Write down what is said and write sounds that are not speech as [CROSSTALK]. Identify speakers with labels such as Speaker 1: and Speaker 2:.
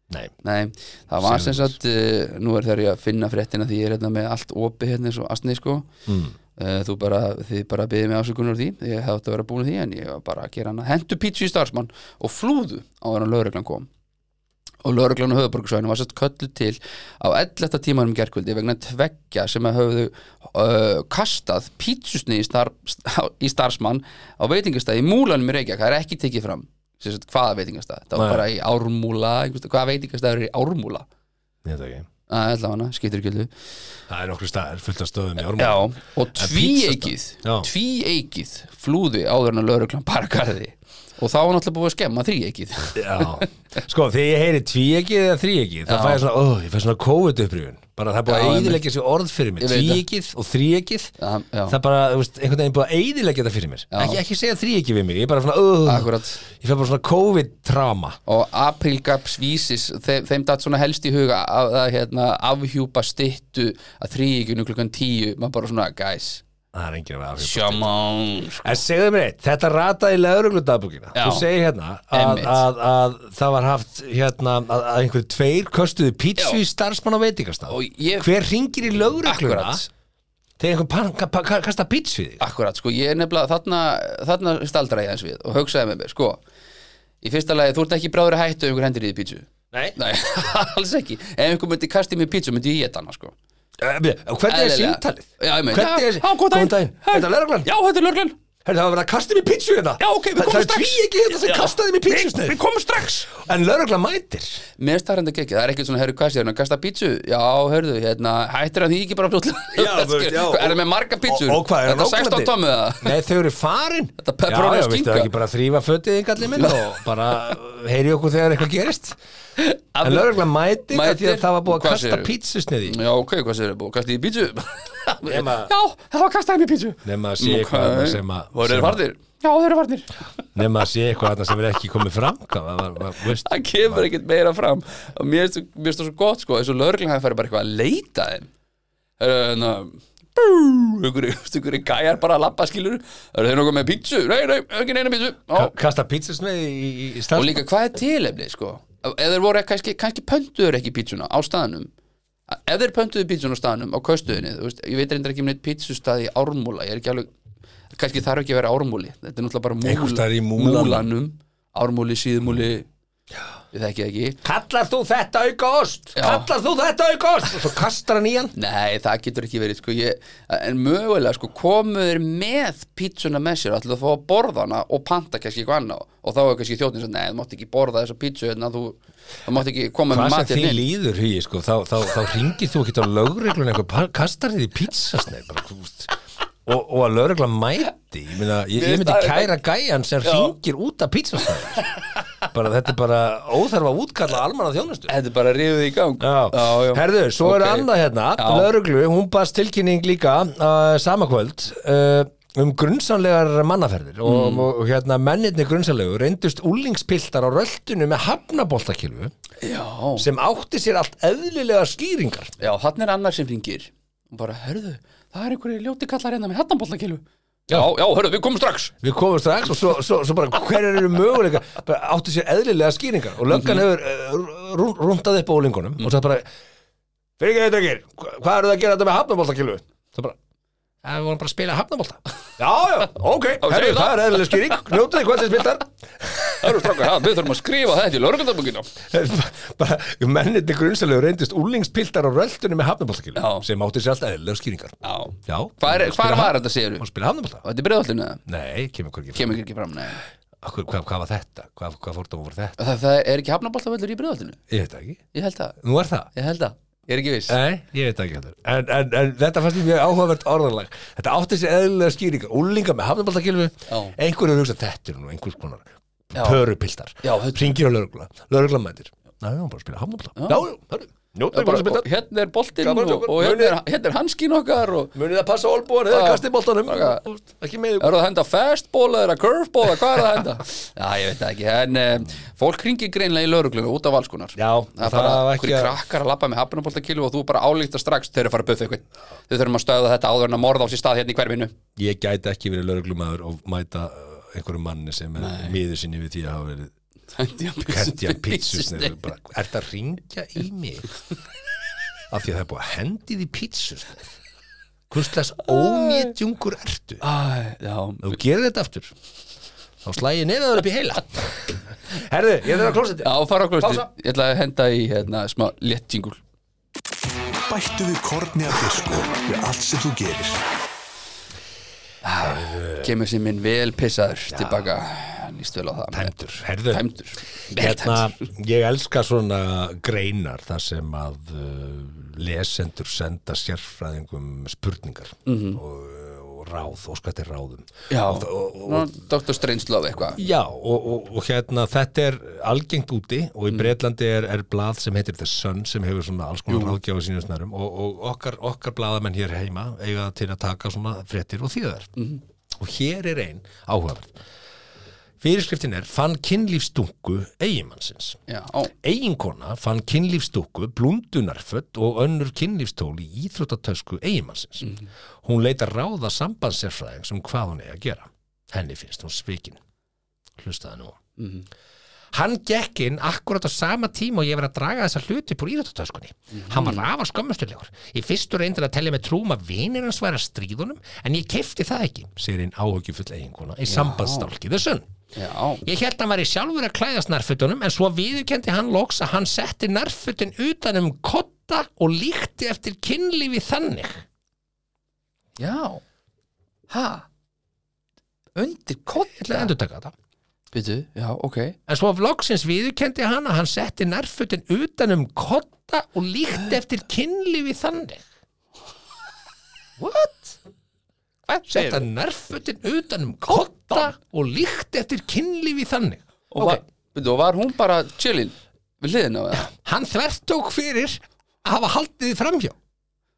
Speaker 1: nei
Speaker 2: Nei, það var
Speaker 1: Segðu
Speaker 2: sem sagt, uh, nú er þegar ég að finna fréttina því ég er hérna með allt opið hérna eins og astni sko.
Speaker 1: mm.
Speaker 2: Eh, þú bara, þið bara byggði mig ásökunar á því ég hefði átt að vera búin að því en ég var bara að gera hana hendu pítsu í starfsmann og flúðu á hvernig lögreglan kom og lögreglan á höfuborgarsvæðinu var satt köllu til á 11. tímanum gerkvöldi vegna tveggja sem að höfðu uh, kastað pítsusni í, starf, [LAUGHS] í starfsmann á veitingastæði í múlanum í Reykjavík, það er ekki tekið fram sem sagt, hvaða veitingastæð, það var
Speaker 1: Nei.
Speaker 2: bara í ármúla einhvers- hvaða veitingastæður er í ármúla
Speaker 1: Ég veit það ekki
Speaker 2: að, allavega, skiptir ekki öllu
Speaker 1: Það er nokkru staðar, fullt af stöðum í orma
Speaker 2: Já, og
Speaker 1: En
Speaker 2: tvíeikið
Speaker 1: pizzastað, já.
Speaker 2: tvíeikið flúði áður en að [LAUGHS] lauruglan bara garði og þá var náttúrulega búið að skemma þríeikið
Speaker 1: Sko, þegar ég heyri tvíegið eða þríegið þá
Speaker 2: Já.
Speaker 1: fæ ég svona, ó, ég fæ svona COVID-upprifun bara það er
Speaker 2: Já,
Speaker 1: búið að
Speaker 2: einmitt.
Speaker 1: eyðileggja sér orð fyrir mér
Speaker 2: Ég veit það.
Speaker 1: tvíegið og þríegið
Speaker 2: Já, já.
Speaker 1: það er bara, þú veist, einhvern veginn búið að eyðileggja það fyrir mér ekki, ekki segja þríegið við mig, ég er bara svona ó,
Speaker 2: Akkurat.
Speaker 1: ég fæ bara svona COVID-trama
Speaker 2: og aprilgaps vísis þe þeim datt svona helst í huga að, að hérna, afhjúpa styttu að þríeikinu klukkan tíu maður bara svona, guys,
Speaker 1: Það er enginn að vera
Speaker 2: Sko.
Speaker 1: að
Speaker 2: sjámán
Speaker 1: En segðu mér eitt, þetta rataði í lauruglundabókina
Speaker 2: Já.
Speaker 1: Þú segir hérna að,
Speaker 2: Einmitt.
Speaker 1: að, að það var haft hérna að, að einhver tveir köstuðu pítsu
Speaker 2: Já.
Speaker 1: í starfsmann á veitingastað
Speaker 2: Og ég-
Speaker 1: Hver ringir í laurugluna
Speaker 2: Akkurat.
Speaker 1: þegar einhver pan- ka- pa- ka- kasta pítsu í þig?
Speaker 2: Akkurat, sko, ég er nefnilega þarna, þarna staldra ég eins við og hugsaði með mér, sko í fyrsta lagi, þú ert ekki bráður að hættu ef einhver hendur í því pítsu
Speaker 1: Nei
Speaker 2: Nei, [LAUGHS] alls ekki Ef einhver myndi kasta í mig pítsu, myndi ég geta hana, sko
Speaker 1: Eh, Hvernig er
Speaker 2: Eðlilega.
Speaker 1: símtalið?
Speaker 2: Já, ég meina,
Speaker 1: Hvernig
Speaker 2: já,
Speaker 1: er
Speaker 2: já, góðan daginn. Hæ.
Speaker 1: Þetta er lauruglan?
Speaker 2: Já, þetta er lögreglan
Speaker 1: Herðu, það var verið að kasta mér pítsu hérna
Speaker 2: Já, ok, við
Speaker 1: Það-
Speaker 2: komum strax
Speaker 1: Það er tví ekki hérna sem
Speaker 2: Já.
Speaker 1: kastaði mér pítsu
Speaker 2: Við- Við komum strax
Speaker 1: En lauruglan mætir
Speaker 2: Mér finnst það reynda ekki, það er ekkert svona, herru, hvað sé, hérna, kasta pítsu Já, hörðu, hérna, hættir hann því ekki bara fljóðlega
Speaker 1: Já, þú- já,
Speaker 2: Er það
Speaker 1: og-
Speaker 2: með marga pítsur?
Speaker 1: Og, og hvað, er
Speaker 2: Þetta 16 tómmu það?
Speaker 1: Nei, þau eru farin
Speaker 2: Þetta pepperoni og
Speaker 1: Já, já, viltu
Speaker 2: skinka.
Speaker 1: ekki bara þrýfa fötið í gallið minn og bara heyri okkur þegar eitthvað gerist
Speaker 2: Af-
Speaker 1: En lögreglega mætir, mætir
Speaker 2: Mætir.
Speaker 1: því að það var búið að
Speaker 2: Hvað
Speaker 1: kasta
Speaker 2: segirðu?
Speaker 1: pítsusniði
Speaker 2: Já, ok, hvað sér það búið? Kastið í
Speaker 1: [LAUGHS]
Speaker 2: pítsu?
Speaker 1: Nema-
Speaker 2: Já, það var kastað henni í pítsu
Speaker 1: Nema að sé eitthvað þarna sem að-
Speaker 2: Voru
Speaker 1: sem
Speaker 2: þeir
Speaker 1: að-
Speaker 2: farnir? Já, þeir eru farnir
Speaker 1: Nefn að sé eitthvað þarna sem er ekki komið fram Hvað var, var, var, veist
Speaker 2: Það kemur ekkert meira fram og mér finnst- mér finnst það svo gott sko eins og lögreglan hafi farið bara eitthvað að leita þeim hérna, Það eru þannig að einhverju einhverju gæjar bara að labba skilur eru þeir nokkuð með pítsu? Nei, nei, ekki neina pítsu Ó,
Speaker 1: Ka- Kasta pítsusniði í, í, í
Speaker 2: og
Speaker 1: stað
Speaker 2: líka hvað er tilefni sko ef þeir voru kannski, kannski pöntuður ekki pítsuna á staðnum ef þeir pöntuðu pítsuna á staðnum á köstuðinni þú veist, ég veit reyndar ekki um neitt pítsustað í ármúla ég er ekki alveg, kannski þarf ekki að vera ármúli þetta er náttúrulega bara
Speaker 1: Einhvers staðar í Múlanum.
Speaker 2: múlanum ármúli, síðmúli ég þekki það ekki
Speaker 1: Kallar þú þetta aukost?
Speaker 2: Já.
Speaker 1: Kallar þú þetta aukost? Og svo kastar hann í hann
Speaker 2: Nei, það getur ekki verið sko, ég, en mögulega sko, komuður með pítsuna með sér ætlaðu að fá að borða hana og panta kannski eitthvað annað og þá er kannski þjóttin svo, nei, þú mátt ekki borða þessa pítsu hérna, þú, þú mátt ekki koma
Speaker 1: Hvað
Speaker 2: með
Speaker 1: sem
Speaker 2: matinn
Speaker 1: þið
Speaker 2: inn."
Speaker 1: líður hugi, sko, þá, þá, þá ringir þú ekki á lögreglun einhver, pa- kastar þið í pítsasneið bara, þú veist. og, og að lögregla mæti ég, myna, ég, ég myndi kæra gæjan sem ringir út af pítsasneið bara þetta er bara óþarfa útkalla almanna þjónustu
Speaker 2: Þetta er bara ríðið í gang
Speaker 1: Já.
Speaker 2: Já, já.
Speaker 1: Herðu, svo er
Speaker 2: Ok.
Speaker 1: annað hérna
Speaker 2: Já.
Speaker 1: Lörglu, hún baðst tilkynning líka uh, samakvöld uh, um grunnsamlegar mannaferðir og,
Speaker 2: Mm.
Speaker 1: og, hérna mennirni grunnsamlegu reyndust úlingspiltar á röltinu með hafnaboltakilfu
Speaker 2: já,
Speaker 1: sem átti sér allt eðlilega skýringar
Speaker 2: já, þannig er annar sem ringir og bara, hörðu, það er einhverju ljóti kallar hérna með hattanbóllakilu Já, já, hörðu, við komum strax
Speaker 1: Við komum strax og svo, svo, svo bara hverjar eru möguleika bara áttu sér eðlilega skýringar og löggan hefur uh, rún- rúndað upp á úlingunum og það bara fyrir ekki þetta ekki, hvað eru það að gera þetta með hafnaboltakilu? Það bara Það vorum bara að spila hafnabolta Já, já, [LAUGHS] ok, herri,
Speaker 2: segir
Speaker 1: það
Speaker 2: það.
Speaker 1: er eðlilega skýring Njótið þið hvað þið spiltar [LAUGHS]
Speaker 2: Hörðu, strákar, já, við þurfum að skrifa þetta í lögreglundabókinu
Speaker 1: bara, Mennirni grunnsælegu reyndist úlingspiltar á röltunni með hafnaboltakilu
Speaker 2: Já.
Speaker 1: sem átti sér alltaf eðlilega skýringar
Speaker 2: Já,
Speaker 1: Já,
Speaker 2: hvað er,
Speaker 1: spila
Speaker 2: hvað
Speaker 1: haf-
Speaker 2: var þetta, segir
Speaker 1: Og
Speaker 2: við?
Speaker 1: spila hafnabolta
Speaker 2: Þetta er breiðallinu,
Speaker 1: Nei, kemur hvergi fram
Speaker 2: kemur ekki fram, nei
Speaker 1: Akkur- Hvað, hvað var þetta? Hvað, hvað fórtum voru þetta?
Speaker 2: Það, það er ekki hafnaboltavöllur í breiðallinu
Speaker 1: Ég veit það ekki
Speaker 2: Ég held að,
Speaker 1: Nú er það?
Speaker 2: ég held að, ég er ekki viss
Speaker 1: Nei, ég veit það ekki heldur en, en, en þetta fannst mér mjög áhugavert orðanlag Þetta átti sér eðlilega skýringar Úlinga með hafnabaltakilfu
Speaker 2: Já.
Speaker 1: Einhver eru hugsað þetta er nú einhvers konar
Speaker 2: Já.
Speaker 1: Pörupiltar
Speaker 2: Já, þetta-
Speaker 1: Ringir á lögregla Lögregla mætir Næ, hún bara að spila hafnabalta Já, já, hörru
Speaker 2: Já,
Speaker 1: Njóttu
Speaker 2: bara,
Speaker 1: bara að
Speaker 2: og
Speaker 1: spila
Speaker 2: Hérna er boltinn
Speaker 1: Gaman að sjá
Speaker 2: og,
Speaker 1: okkur.
Speaker 2: og hérna er, hérna er hanskin okkar og
Speaker 1: Munið að passa olbúan eða
Speaker 2: Já.
Speaker 1: kastið boltanum
Speaker 2: Já.
Speaker 1: Þú veist, Ekki með
Speaker 2: Er það að henda fastball eða er það curveball eða hvað er það að henda? [LAUGHS] Já, ég veit það ekki, en um, fólk ringir greinlega í laurugluna út af valskunar
Speaker 1: Já,
Speaker 2: það er
Speaker 1: það
Speaker 2: bara
Speaker 1: var ekki
Speaker 2: hverju
Speaker 1: að-
Speaker 2: krakkar að labba með hafnaboltakilu og þú bara álíkta strax þeir eru að fara að buffa ykkur Þau þurfum að stöða þetta áður en að morða á sér stað hérna í
Speaker 1: [LAUGHS]
Speaker 2: hverfinu
Speaker 1: Ég gæti ekki verið lögreglumæður og mæta uh, einhverju manni sem er miður sinni við því að hafa verið hendi að pítsusneið bara, er það að ringja í mig af því að það er búið að hendi því pítsusneið hvurslags ónýtjungur ertu ef
Speaker 2: Æ, já,
Speaker 1: þú gerir þetta aftur þá slæ ég nefaður upp í heila herðu, ég þarf að klósa
Speaker 2: já,
Speaker 1: þetta
Speaker 2: fara á klostið
Speaker 1: Pása.
Speaker 2: Ég ætla að henda í hérna, smá léttingul
Speaker 3: Bættu við korni að disko við allt sem þú gerir.
Speaker 2: Kemur sem minn vel pissaður tilbaka Nýst vel á það
Speaker 1: tæmdur, herðu
Speaker 2: Tæmdur
Speaker 1: hérna, ég elska svona greinar þar sem að uh, lesendur senda sérfræðingum spurningar
Speaker 2: Mhm.
Speaker 1: og, uh, og ráð, óskattir ráðum
Speaker 2: Já,
Speaker 1: og, og, og,
Speaker 2: Nú, Dr. Strangelove eitthvað
Speaker 1: Já, og, og, og hérna þetta er algengt úti og í Breitlandi er, er blað sem heitir The Sun sem hefur svona alls konar ráðgjáðu sínum snærum og, og okkar, okkar blaðamenn hér heima eiga til að taka svona fréttir og þýðar. Og hér er ein áhugaverð. Fyrirskriftin er fann kynlífstungu eigimannsins.
Speaker 2: Já, ó,
Speaker 1: Eiginkona fann kynlífstungu, blundunarfött og önnur kynlífstól í íþróttatösku eigimannsins. Hún leita ráða sambandsérfræðings um hvað hún eigi að gera. Henni finnst hún svikin. Hlustaði nú.
Speaker 2: mhm.
Speaker 1: Hann gekk inn akkurat á sama tíma og ég var að draga þessa hluti úr íðráttutöskunni. Hann var rafa skömmustulegur. Í fyrstu reyndir að telja með trúum að vinir hans væri að stríðunum, en ég kefti það ekki, segir einn áhugjufull eiginkona í sambandsstálki þessun.
Speaker 2: já
Speaker 1: Ég held hann var í sjálfur að klæðast nærfutunum, en svo viðurkendi hann loks að hann setti nærfutin utan um kotta og líkti eftir kynlífi þannig.
Speaker 2: Já Hæ? Undir
Speaker 1: Ég ætla að
Speaker 2: kolla?
Speaker 1: endur taka þetta.
Speaker 2: Býtu, já, ok
Speaker 1: En svo af loksins viðurkendi hann að hann setti nærfutin utan um kotta og líkti eftir kynlífi þannig. What?
Speaker 2: Hvað
Speaker 1: Setta nærfutin utan um kotta og líkti eftir kynlífi þannig.
Speaker 2: Og, okay. var, og var hún bara chillin við hliðin á það
Speaker 1: hann þvertók fyrir að hafa haldið þið framhjá